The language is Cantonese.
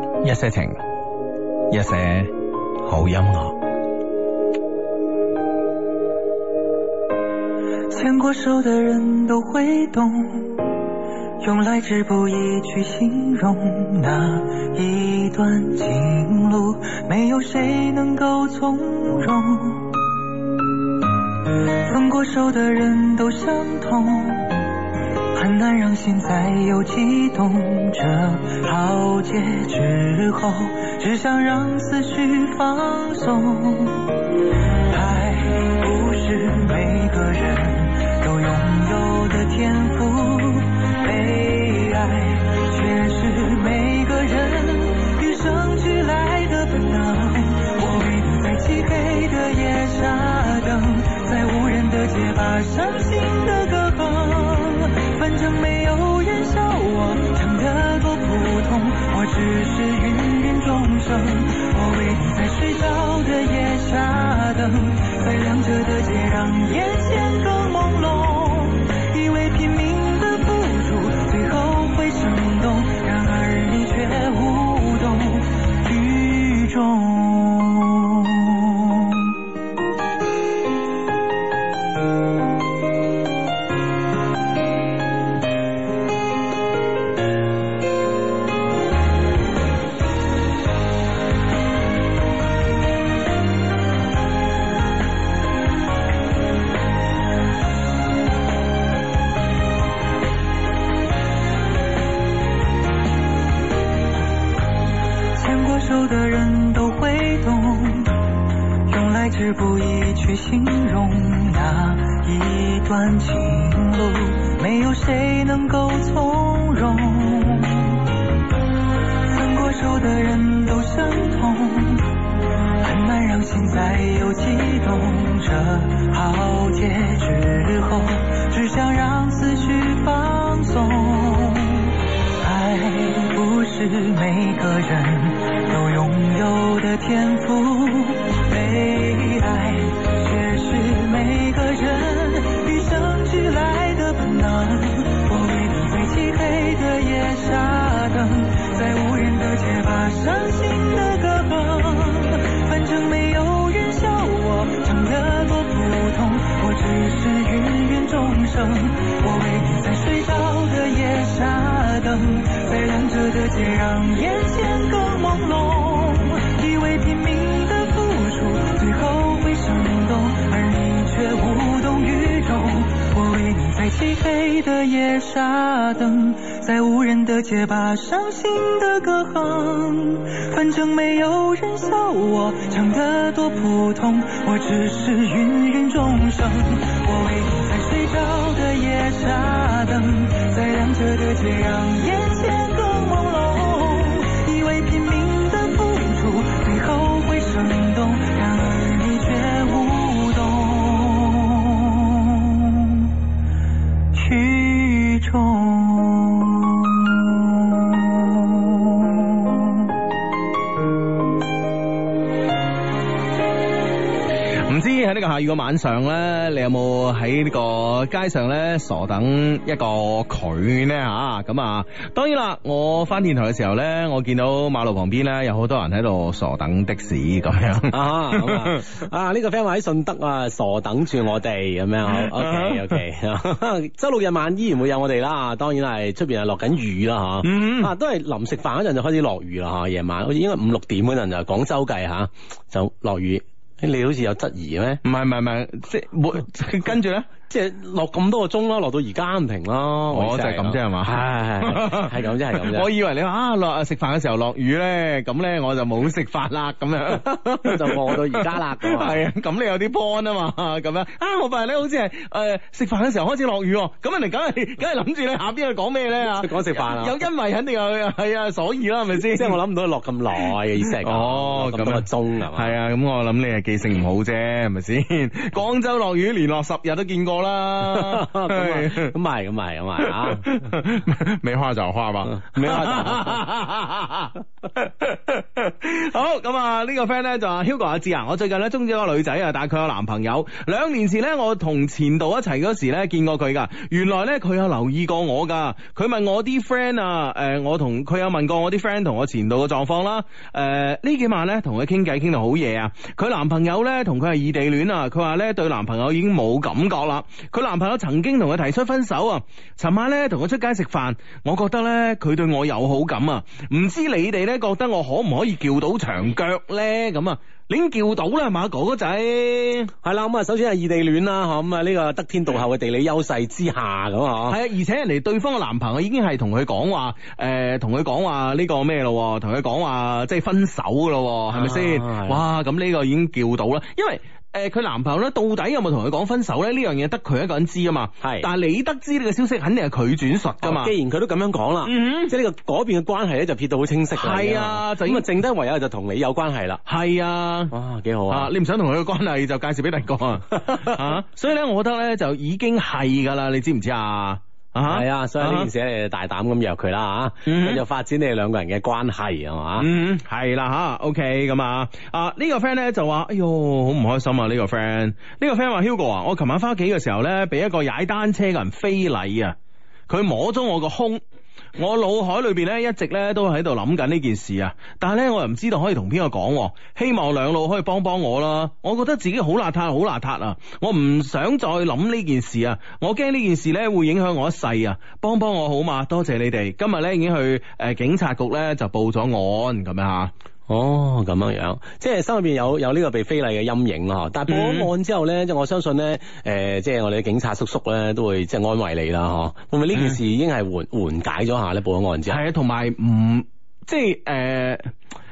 一些情，一些好音樂。牽過手的人都會懂，用來之不易去形容那一段情路，沒有誰能夠從容。分過手的人都相同，很難讓心再有悸動。這浩劫之後，只想讓思緒放鬆。愛不是每個人都擁有的天賦，被愛卻是每個人與生俱來的本能。我會在漆黑的夜傻等，在無人的街把傷心的歌哼，反正沒有人笑我唱得多普通，我只是芸芸眾生。我為你在睡着的夜傻等，在亮着的街讓眼前更朦朧，以為拼命的付出最後會生動，然而你卻無動於衷。牽過手的人都會懂，用來之不易去形容那一段情路，沒有誰能夠從容。分過手的人都相同，很難讓心再有悸動。這浩劫之後，只想讓思緒放鬆。愛不是每個人都擁有的天賦，被愛卻是每個人與生俱來的本能。我為你在漆黑的夜傻等，在無人的街把傷心的歌哼，反正沒有人笑我唱得多普通，我只是芸芸眾生。我為你在睡着的夜傻等。在亮着的街，讓眼前更朦朧。以為拼命的付出，最後會生動，而你卻無動於衷。我為你在漆黑的夜傻等，在無人的街把傷心的歌哼。反正沒有人笑我唱得多普通，我只是芸芸眾生。我為你在睡着的夜傻等，在亮着的街，讓眼前更朦朧，以為拼命的付出，最後會生動，然而你卻無動於衷。唔知喺呢個下雨嘅晚上咧，你有冇喺呢個街上咧傻等一個佢呢？吓？咁啊，當然啦，我翻電台嘅時候咧，我見到馬路旁邊咧有好多人喺度傻等的士咁 樣。啊咁啊啊！呢、個 friend 話喺順德啊，傻等住我哋咁樣。OK OK，周 六日晚依然會有我哋啦。啊當然係出邊係落緊雨啦嚇。嗯啊，都係臨食飯嗰陣就開始落雨啦嚇，夜晚好似應該五六點嗰陣就廣州計嚇就落雨。你好似有質疑咩？唔係唔係唔係，即係每跟住咧，即係落咁多個鐘咯，落到而家唔停咯。我意哦就思係咁啫係嘛 係係係咁啫，係咁啫。我以為你話啊落食飯嘅時候落雨咧，咁咧我就冇食飯啦咁樣。就餓到而家啦 咁啊係啊，咁你有啲 point 啊嘛，咁樣啊，我發現咧好似係誒食飯嘅時候開始落雨喎，咁人哋梗係 梗係諗住你下邊係講咩咧啊？ 講食飯啊有因為肯定有係啊，所以啦，係咪先？即係我諗唔到佢落咁耐嘅意思係咁哦，落咁多個鐘係嘛？，啊係啊，咁我諗你係記性唔好啫，係咪先？廣州落雨連落十日都見過過啦 咁啊係咁係咁係咁 係啊！没话找话吧，沒話找话。好咁啊，呢個 friend 咧就話 Hugo 阿志啊，我最近咧中意咗個女仔啊，但係佢有男朋友。兩年前咧，我同前度一齊嗰時咧見過佢噶，原來咧佢有留意過我噶。佢問我啲 friend 啊，誒、我同佢有問過我啲 friend 同我前度嘅狀況啦。誒、呢幾晚咧同佢傾偈傾到好夜啊，佢男朋友咧同佢係異地戀啊，佢話咧對男朋友已經冇感覺啦。佢男朋友曾經同佢提出分手啊，尋晚咧同佢出街食飯，我覺得咧佢對我有好感啊，唔知你哋咧覺得我可唔可以叫到長腳咧？咁啊，你已經叫到啦係嘛，哥哥仔，係係啦，咁啊，首先係異地戀啦，嚇咁啊，呢個得天獨厚嘅地理優勢之下咁啊，啊，而且人哋對方嘅男朋友已經係同佢講話，誒同佢講話呢個咩咯喎，同佢講話即係分手噶咯喎，係咪啊係先？哇，咁呢個已經叫到啦，因為。誒佢男朋友咧，到底有冇同佢講分手咧？呢樣嘢得佢一個人知啊嘛。係哦但係你得知呢個消息，肯定係佢轉述噶嘛。既然佢都咁樣講啦，嗯即係呢個嗰邊嘅關係咧就撇到好清晰啦。係啊就已咁啊，剩低唯有就同你有關係啦。係啊。哇，幾好啊啊！！你唔想同佢嘅關係就介紹俾第二個 啊啊！所以咧，我覺得咧就已經係㗎啦，你知唔知啊？啊，係啊，所以呢件事，事咧，你就大膽咁約佢啦嚇，嗯咁就發展你哋兩個人嘅關係係嘛？嗯，係啦吓 o k 咁啊，啊呢個 friend 咧就話，哎呦，好唔開心啊！呢個 friend，呢個 friend 話 Hugo 啊，我琴晚翻屋企嘅時候咧，俾一個踩單車嘅人非禮啊，佢摸咗我個胸。我腦海裏邊咧一直咧都喺度諗緊呢件事啊，但係咧我又唔知道可以同邊個講喎，希望兩老可以幫幫我啦。我覺得自己好邋遢，好邋遢啊！我唔想再諗呢件事啊，我驚呢件事咧會影響我一世啊！幫幫我好嘛，多謝你哋。今日咧已經去誒、呃警察局咧就報咗案咁樣啊嚇。哦，咁樣樣，即係心入邊有有呢個被非禮嘅陰影咯。但係報咗案之後咧，即係我相信咧，誒、即係我哋嘅警察叔叔咧都會即係安慰你啦，嗬。會唔會呢件事已經係緩緩解咗下咧？報咗案之後，係啊，同埋唔即係誒。